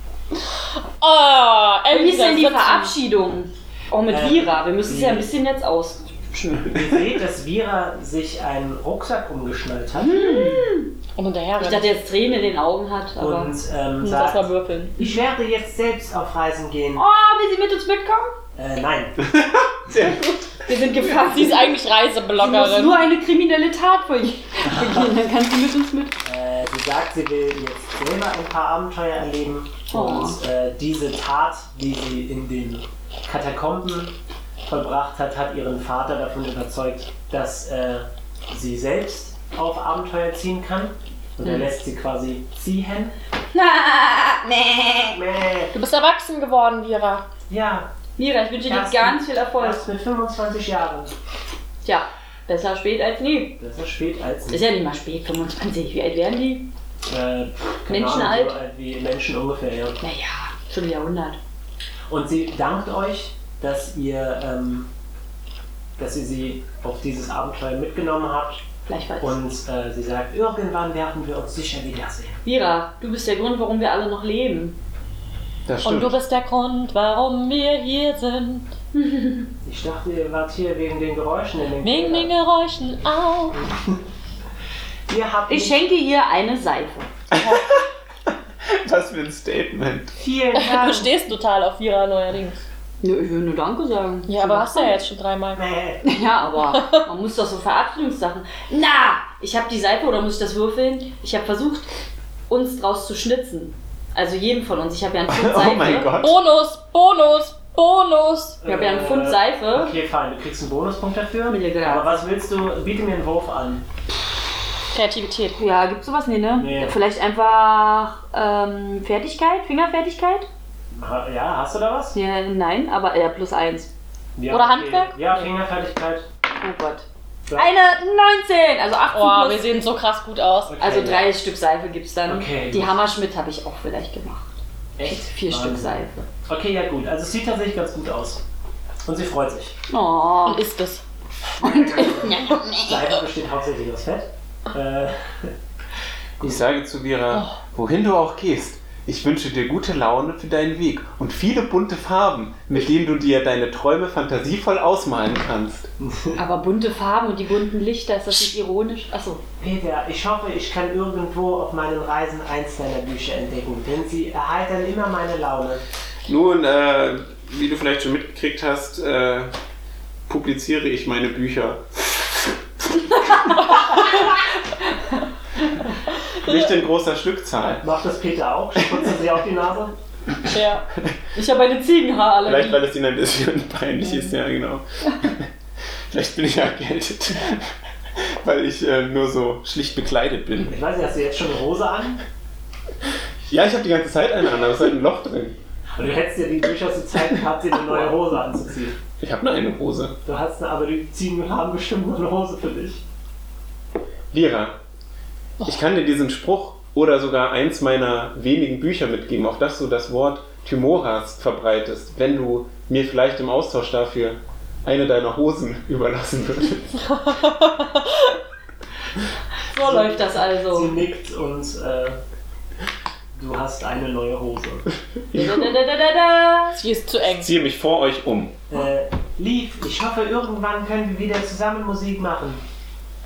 Oh, Wie ist denn die Elisa sitzen. Verabschiedung? Auch mit Ähm, Vira. Wir müssen es ja ein nee. bisschen jetzt ausschmücken. Ihr seht, dass Vera sich einen Rucksack umgeschnallt hat Mhm. Und hinterher Ich dachte, jetzt Tränen in den Augen hat, aber. und ähm, muss erstmal sagt, Hm, würfeln. ich werde jetzt selbst auf Reisen gehen. Oh, will sie mit uns mitkommen? Äh, nein. Sehr gut. Wir sind gefangen. Sie ist eigentlich Sie muss Reisebloggerin. nur eine kriminelle Tat begehen. Dann kann sie mit uns mit. Äh, sie sagt, sie will jetzt selber ein paar Abenteuer erleben. Oh. Und äh, diese Tat, die sie in den Katakomben vollbracht hat, hat ihren Vater davon überzeugt, dass äh, sie selbst auf Abenteuer ziehen kann. Und Hm. er lässt sie quasi ziehen. Mäh. Du bist erwachsen geworden, Vira. Ja, Mira, ich wünsche dir Ersten. ganz viel Erfolg. erst mit 25 Jahren. Tja, besser spät als nie. Besser spät als Ist nicht. ja nicht mal spät, 25. Wie alt werden die? Äh, pff, keine Menschen Ahnung, alt? So alt wie Menschen ungefähr, ja. Naja, schon ein Jahrhundert. Und sie dankt euch, dass ihr, ähm, dass ihr sie auf dieses Abenteuer mitgenommen habt. Gleichfalls. Und äh, sie sagt, irgendwann werden wir uns sicher wiedersehen. Mira, du bist der Grund, warum wir alle noch leben. Das Und stimmt. du bist der Grund, warum wir hier sind. Ich dachte, ihr wart hier wegen den Geräuschen in den Wegen den Geräuschen auch. Kellern. Ihr habt Ich mich schenke ihr eine Seife. Was für ein Statement. vielen Du Dank. stehst total auf Vira neuerdings. Nö, ich will nur Danke sagen. Ja, aber hast du ja jetzt schon dreimal. Mäh. Ja, aber man muss doch so Verabschiedungssachen. Na, ich habe die Seife oder muss ich das würfeln? Ich habe versucht, uns draus zu schnitzen. Also jeden von uns. Ich habe ja einen Pfund Seife. Oh mein Gott. Bonus, Bonus, Bonus. Ich habe ja einen Pfund Seife. Okay, fein, du kriegst einen Bonuspunkt dafür. Mir gratis. Aber was willst du? Biete mir einen Wurf an. Kreativität. Ja, gibt's sowas? Nee, ne? Nee. Vielleicht einfach ähm, Fertigkeit, Fingerfertigkeit? Ha- Ja, hast du da was? Ja, nein, aber ja, plus eins. Ja, Oder Handwerk? Ja, Fingerfertigkeit. Oh Gott. Ja. Eine 19, also 18 Oh, wir plus. sehen so krass gut aus. Okay. Also drei Stück Seife gibt's dann. Okay. Die Hammerschmidt habe ich auch vielleicht gemacht. Echt? Vier Stück Wahnsinn. Seife. Okay, ja gut. Also es sieht tatsächlich ganz gut aus. Und sie freut sich. Oh. Und ist es. Seife besteht hauptsächlich aus Fett. Äh, Ich sage zu Vera, wohin du auch gehst, ich wünsche dir gute Laune für deinen Weg und viele bunte Farben, mit denen du dir deine Träume fantasievoll ausmalen kannst. Aber bunte Farben und die bunten Lichter, ist das nicht ironisch? Achso. Peter, ich hoffe, ich kann irgendwo auf meinen Reisen eins deiner Bücher entdecken, denn sie erheitern immer meine Laune. Nun, äh, wie du vielleicht schon mitgekriegt hast, äh, publiziere ich meine Bücher. Nicht in großer Stückzahl. Macht das Peter auch? Spritzt er sie auf die Nase? Ja. Ich habe eine Ziegenhaare. Vielleicht, weil es ihnen ein bisschen peinlich ist, ja, genau. Vielleicht bin ich erkältet, weil ich äh, nur so schlicht bekleidet bin. Ich weiß nicht, hast du jetzt schon eine Hose an? Ja, ich habe die ganze Zeit eine an, aber es ist halt ein Loch drin. Und du hättest dir die durchaus die Zeit gehabt, dir eine neue Hose anzuziehen. Ich habe nur eine Hose. Du hast eine, aber die Ziegen haben bestimmt noch eine Hose für dich. Lira, ich kann dir diesen Spruch oder sogar eins meiner wenigen Bücher mitgeben, auf das du das Wort Timoras verbreitest, wenn du mir vielleicht im Austausch dafür eine deiner Hosen überlassen würdest. So läuft das Sie also. nickt und äh, du hast eine neue Hose. Da, da, da, da, da, da. Sie ist zu eng. Ziehe mich vor euch um. Äh, Lief, ich hoffe, irgendwann können wir wieder zusammen Musik machen.